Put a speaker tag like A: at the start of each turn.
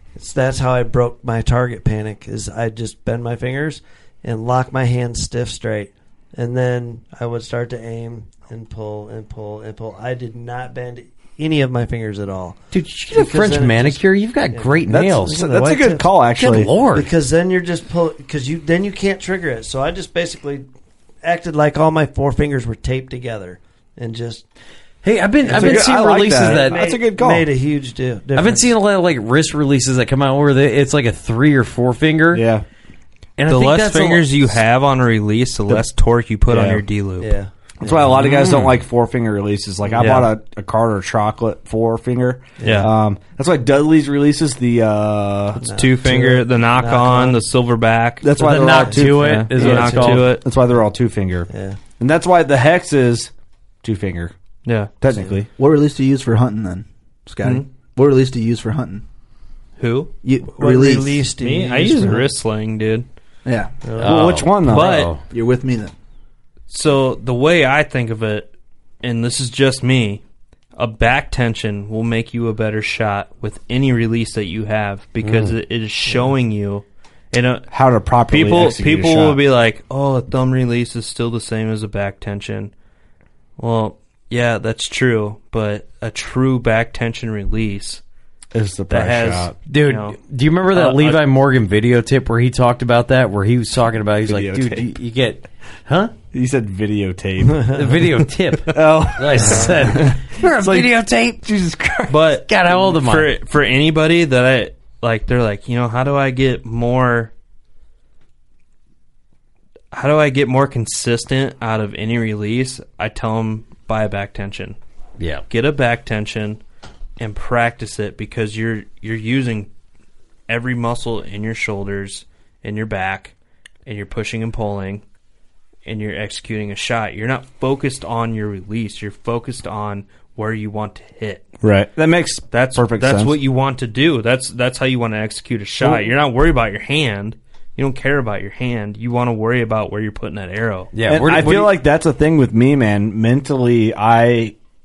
A: It's, that's how I broke my target panic. Is I just bend my fingers and lock my hands stiff straight, and then I would start to aim and pull and pull and pull. I did not bend any of my fingers at all.
B: Dude, you should get a
A: Because
B: French
A: then it just-
B: manicure. You've got great
A: That's-
B: nails.
A: look at the white tip.
B: Good lord.
A: Because then you're just pull because you then you can't trigger it. So I just basically acted like all my four fingers were taped together and just.
B: Hey, I've been I've been seeing releases that,
A: made a huge deal. Difference.
B: I've been seeing a lot of like wrist releases that come out where they, it's like a three or four finger.
C: Yeah,
B: and I
D: the
B: think
D: less
B: that's a-
D: fingers you have on a release, the, less torque you put on
C: Yeah.
D: your D loop.
A: Yeah.
C: That's why a lot of guys don't
D: Mm.
C: like four finger releases. Like I
D: Yeah.
C: bought a, a Carter chocolate four finger.
D: Yeah. Uh,
C: Um, that's why Dudley's releases the uh,
D: Two finger, the knock, on, the silverback.
C: That's why
D: the
C: they're all two,
D: yeah, the knock to it.
C: That's why they're all two finger.
A: Yeah.
C: And that's why the hex is two finger.
D: Yeah.
C: Technically.
E: What release do you use for hunting then, Scotty?
D: Hmm?
E: What release do you use for hunting?
D: Who?
E: You release.
D: Me? I use wrist sling, dude.
E: Yeah. Oh.
C: Well, which one, though?
D: Oh. But
E: You're with me then.
D: so the way I think of it, and this is just me, a back tension will make you a better shot with any release that you have because
C: Mm.
D: it is showing you. And uh,
C: How to properly
D: people
C: execute a
D: people
C: shot.
D: will be like, "Oh, a thumb release is still the same as a back tension." Well, yeah, that's true, but a true back tension release
C: is the
D: that has,
B: Dude,
D: you know,
B: do you remember that
D: uh,
B: Levi Morgan video tip where he talked about that? Where he was talking about, he's like, dude, you,
D: Videotape.
B: you get, huh?
C: You said videotape.
B: Video tip.
C: Oh,
B: I said. For a
D: It's like-
B: videotape? Jesus Christ.
D: But
B: God, how old am I?
D: For for anybody that I like, they're like, you know, how do I get more? How do I get more consistent out of any release? I tell them buy a back tension.
B: Yeah.
D: get a back tension and practice it because you're you're using every muscle in your shoulders and your back, and you're pushing and pulling, and you're executing a shot. You're not focused on your release. You're focused on where you want to hit.
C: Right. That makes
D: that's
C: perfect
D: That's
C: sense.
D: what you want to do. That's that's how you want to execute a shot.
C: Ooh.
D: You're not worried about your hand. You don't care about your hand. You want to worry about where you're putting that arrow.
C: And I feel like that's a thing with me, man. Mentally, I